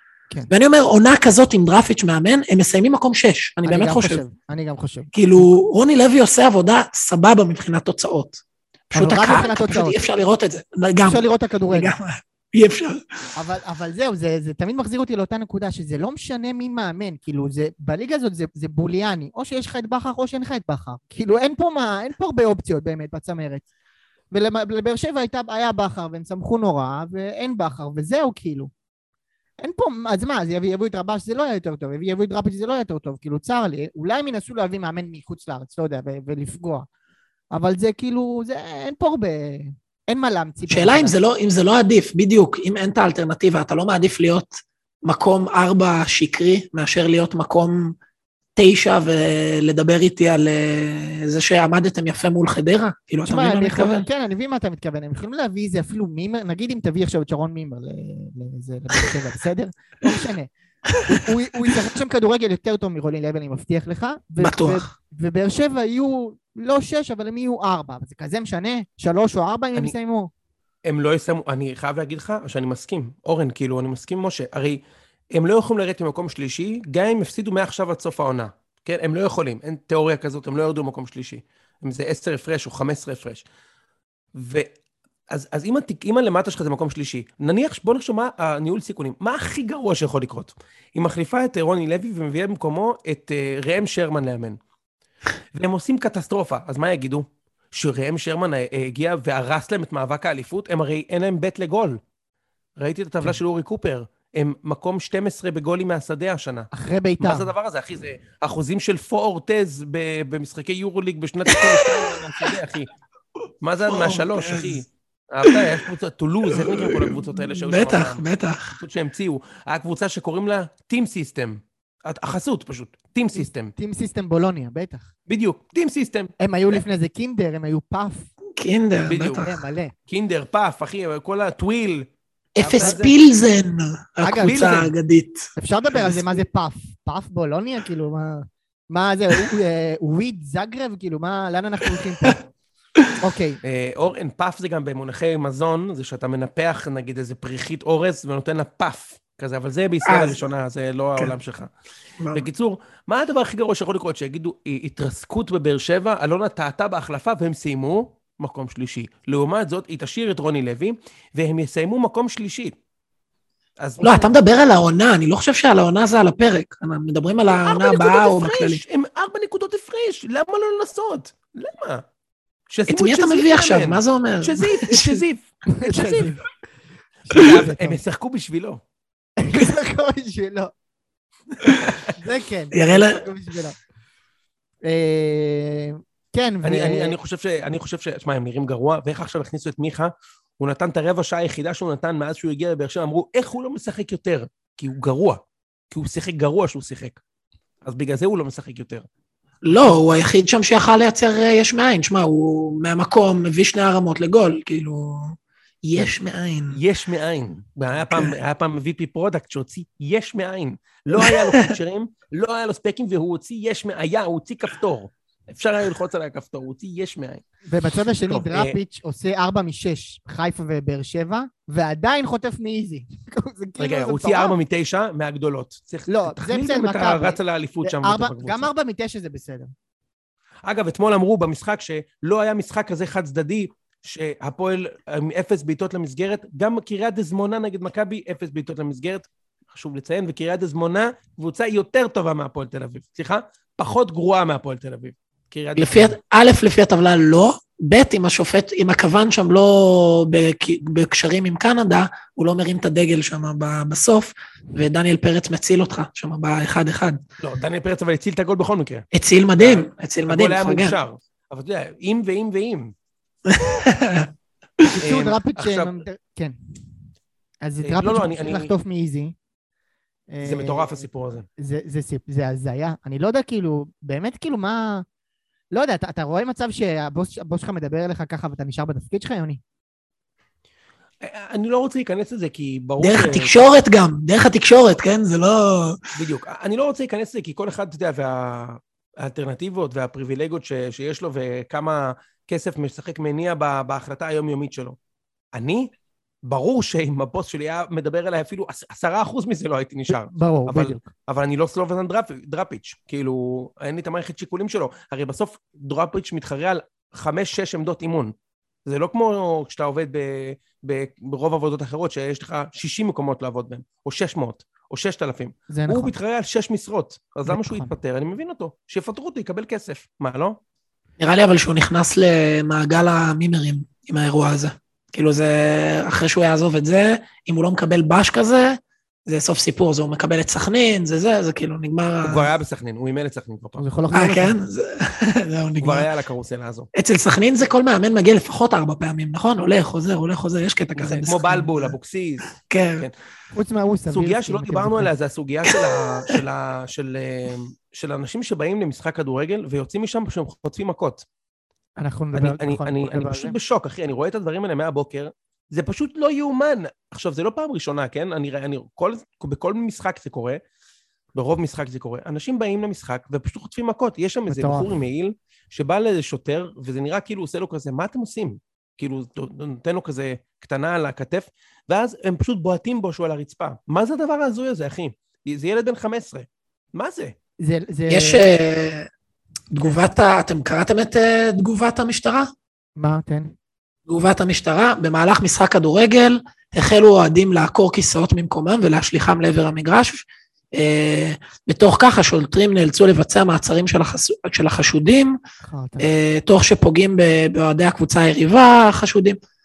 כן. ואני אומר, עונה כזאת עם דרפיץ' מאמן, הם מסיימים מקום שש, אני באמת גם חושב. אני גם חושב. כאילו, רוני לוי עושה עבודה סבבה מבחינת תוצאות. פשוט הקהל, מבחינת פשוט. אי אפשר לראות את זה. גם, אפשר לראות את הכדורגל. אי אפשר. אבל, אבל זהו, זה, זה תמיד מחזיר אותי לאותה נקודה, שזה לא משנה מי מאמן, כאילו, זה, בליגה הזאת זה, זה בוליאני, או שיש לך את בכר או שאין לך את בכר. כאילו, אין פה מה, אין פה הרבה אופציות באמת בצמרת. ולבאר שבע הייתה, היה בכר, והם צמחו נורא, ואין בכר, וזהו, כאילו. אין פה, אז מה, אז יביאו את רבש זה לא יהיה יותר טוב, יביאו את דראפיץ' זה לא יהיה יותר טוב, כאילו, צר לי, אולי הם ינסו להביא מאמן מחוץ לארץ, לא יודע, ולפגוע. אבל זה כאילו, זה, אין פה הרבה, אין מה להמציא. שאלה אם. זה, לא, אם זה לא עדיף, בדיוק, אם אין את האלטרנטיבה, אתה לא מעדיף להיות מקום ארבע שקרי, מאשר להיות מקום תשע ולדבר איתי על אה, זה שעמדתם יפה מול חדרה? כאילו, אתה מבין מה אני מתכוון? כן, אני מבין מה אתה מתכוון. הם יכולים להביא איזה אפילו מימר, נגיד אם תביא עכשיו את שרון מימר לזה, לבאר שבע, בסדר? לא משנה. הוא- ישחק שם כדורגל יותר טוב מרוני לוי, אני מבטיח לך. בטוח. ובאר שבע יהיו לא שש, אבל הם יהיו ארבע. זה כזה משנה? שלוש או ארבע אם הם יסיימו? הם לא יסיימו, אני חייב להגיד לך שאני מסכים. אורן, כאילו, אני מסכים עם משה. הרי הם לא יכולים לרדת ממקום שלישי, גם אם יפסידו מעכשיו עד סוף העונה. כן? הם לא יכולים, אין תיאוריה כזאת, הם לא ירדו ממקום שלישי. אם זה 10 הפרש או 15 הפרש. ו... אז, אז אם, התיק, אם הלמטה שלך זה מקום שלישי, נניח, בוא נחשוב מה הניהול סיכונים. מה הכי גרוע שיכול לקרות? היא מחליפה את אה, רוני לוי ומביאה במקומו את uh, ראם שרמן לאמן. והם עושים קטסטרופה, אז מה יגידו? שראם שרמן אה, הגיע והרס להם את מאבק האליפות? הם הרי אין להם בית לגול. ראיתי את הטבלה כן. של אורי קופר, הם מקום 12 בגולים מהשדה השנה. אחרי ביתר. מה זה הדבר הזה, אחי? זה אחוזים של פו אורטז ב- במשחקי יורוליג בשנת 22 מהשדה, אחי. מה זה מהשלוש. אחי? אהבת, יש קבוצה, טולוז, איך נקרא כל הקבוצות האלה שהיו שם? בטח? בטח. קבוצות שהמציאו. היה קבוצה שקוראים לה טים סיסטם. החסות פשוט, טים סיסטם. טים סיסטם בולוניה, בטח. בדיוק, טים סיסטם. הם היו לפני זה קינדר, הם היו פאף. קינדר. בטח. כן, מלא. קינדר, פאף, אחי, כל הטוויל. אפס פילזן, הקבוצה. האגדית. אפשר לדבר על זה, מה זה פאף? פאף בולוניה? כאילו, מה... מה זה, אה, וויד זגרב? כאילו, מה, לאן אנחנו הולכים פה? אוקיי, אה, אורן, פאף זה גם במונחי מזון, זה שאתה מנפח נגיד איזה פריחית אורז ונותן לה פאף כזה, אבל זה בישראל אה, הראשונה, זה לא כן. העולם שלך. בקיצור, מה הדבר הכי גרוע שיכול לקרות? שיגידו, "אה, התרסקות בבאר שבע, אלונה טעתה בהחלפה והם סיימו מקום שלישי. לעומת זאת, היא תשאיר את רוני לוי, והם יסיימו מקום שלישי. אז לא, אתה מדבר על העונה, אני לא חושב שעל העונה זה על הפרק. אנחנו מדברים על העונה הבאה או בכללי. הם ארבע נקודות הפרש, למה לא לנסות? למה? את מי אתה מביא עכשיו? מה זה אומר? שזיף, שזיף. הם ישחקו בשבילו. זה הכל בשבילו. זה כן. יראה לה-. אה, כן, ו... אני, אני, אני חושב ש... אני חושב ש... שמע, הם נראים גרוע, ואיך עכשיו הכניסו את מיכה? הוא נתן את הרבע שעה היחידה שהוא נתן מאז שהוא הגיע לבאר שבע, אמרו, איך הוא לא משחק יותר? כי הוא גרוע. כי הוא שיחק גרוע שהוא שיחק. אז בגלל זה הוא לא משחק יותר. לא, הוא היחיד שם שיכל לייצר אה, יש מאין. שמע, הוא מהמקום מביא שני הרמות לגול, כאילו... יש מאין. יש מאין. היה פעם, כן. היה פעם VP פרודקט שהוציא יש מאין. לא היה לו פיצ'רים, לא היה לו ספקים, והוא הוציא יש מאין. היה, הוא הוציא כפתור. אפשר היה ללחוץ על הכפתור, הוא הוציא יש מאין. ובצד השני טוב, דראפיץ' עושה 4 מ-6, חיפה ובאר שבע, ועדיין חוטף מאיזי. כאילו, רגע, הוא הוציא מטורף. ארבע מתשע מהגדולות. צריך, לא, זה בסדר, גם את מכבי. הרץ על האליפות שם בתוך הקבוצה. גם 4 מ-9 זה בסדר. אגב, אתמול אמרו במשחק שלא היה משחק כזה חד צדדי, שהפועל עם אפס בעיטות למסגרת, גם קריית דזמונה נגד מכבי, אפס בעיטות למסגרת, חשוב לציין, וקריית דזמונה, קבוצה יותר טובה מהפועל תל אביב. סליחה? פחות גרועה מהפועל תל אביב. קריית לפי, א', לפי הטבלה לא, ב', אם השופט, אם הכוון שם לא בק- בקשרים עם קנדה, הוא לא מרים את הדגל שם בסוף, ודניאל פרץ מציל אותך שם באחד-אחד. לא, דניאל פרץ אבל הציל את הגול בכל מקרה. הציל מדהים, הציל מדהים, הגול היה מפרגן. מאושר. אבל אתה יודע, אם ואם ואם. בקיצור, אמ, דראפיץ'... אה, כן. אז אה, דראפיץ' לא, לא, לחטוף מאיזי. זה אה, מטורף הסיפור הזה. זה, זה, סיפ- זה הזיה. אני לא יודע, כאילו, באמת, כאילו, מה... לא יודע, אתה, אתה רואה מצב שהבוס הבוס שלך מדבר אליך ככה ואתה נשאר בתפקיד שלך, יוני? אני לא רוצה להיכנס לזה, כי ברור... דרך ש- התקשורת גם, דרך התקשורת, כן? זה לא... בדיוק. אני לא רוצה להיכנס לזה, כי כל אחד, אתה יודע, והאלטרנטיבות והפריבילגיות ש, שיש לו, וכמה כסף משחק מניע ב- בהחלטה היומיומית שלו. אני, ברור שאם הבוס שלי היה מדבר אליי אפילו עש- עשרה אחוז מזה לא הייתי נשאר. ברור, אבל- בדיוק. אבל אני לא סלובדן דראפ, דראפיץ', כאילו, אין לי את המערכת שיקולים שלו. הרי בסוף דראפיץ' מתחרה על חמש-שש עמדות אימון. זה לא כמו כשאתה עובד ב, ב, ברוב עבודות אחרות, שיש לך 60 מקומות לעבוד בהם, או 600, או 6,000. זה הוא נכון. מתחרה על 6 משרות, אז למה שהוא נכון. יתפטר? אני מבין אותו. שיפטרו אותו, יקבל כסף. מה, לא? נראה לי אבל שהוא נכנס למעגל המימרים עם האירוע הזה. כאילו זה, אחרי שהוא יעזוב את זה, אם הוא לא מקבל בש כזה, זה סוף סיפור, זה הוא מקבל את סכנין, זה זה, זה כאילו נגמר... הוא כבר היה בסכנין, הוא אימן את סכנין כבר פעם. הוא יכול לחזור אה. כן? זה- זהו, הוא כבר נגמר. היה על הקרוסלה הזו. אצל סכנין זה כל מאמן מגיע לפחות ארבע פעמים, נכון? הולך, חוזר, הולך, חוזר, יש קטע כזה. כמו. בלבול, אבוקסיס. כן. כן. חוץ סביר. סוגיה שלא אם אתם דיברנו. עליה זה הסוגיה של, ה, של, ה, של, אה, של אנשים שבאים למשחק כדורגל ויוצאים משם כשהם חוטפים מכות. אנחנו אני, נדבר, אני, נכון, אני, נדבר אני על פשוט. בשוק, אחי, אני רואה את הדברים האלה מהבוקר, זה פשוט לא יאומן. עכשיו, זה לא פעם ראשונה, כן? אני, אני, כל, בכל משחק זה קורה, ברוב משחק זה קורה. אנשים באים למשחק ופשוט חוטפים מכות. יש שם איזה. בחור עם מעיל שבא לשוטר, וזה נראה כאילו עושה לו כזה, מה אתם עושים? כאילו, נותן לו כזה קטנה על הכתף, ואז הם פשוט בועטים בו שהוא על הרצפה. מה זה הדבר ההזוי הזה, אחי? זה ילד בן 15. מה זה? זה- זה... יש אה, תגובת ה... אתם קראתם את אה, תגובת המשטרה? מה, תן. תגובת המשטרה, במהלך משחק כדורגל החלו אוהדים לעקור כיסאות ממקומם ולהשליכם לעבר המגרש. אה, בתוך כך השוטרים נאלצו לבצע מעצרים של, החס... של החשודים. אה, תוך שפוגעים באוהדי הקבוצה היריבה החשודים.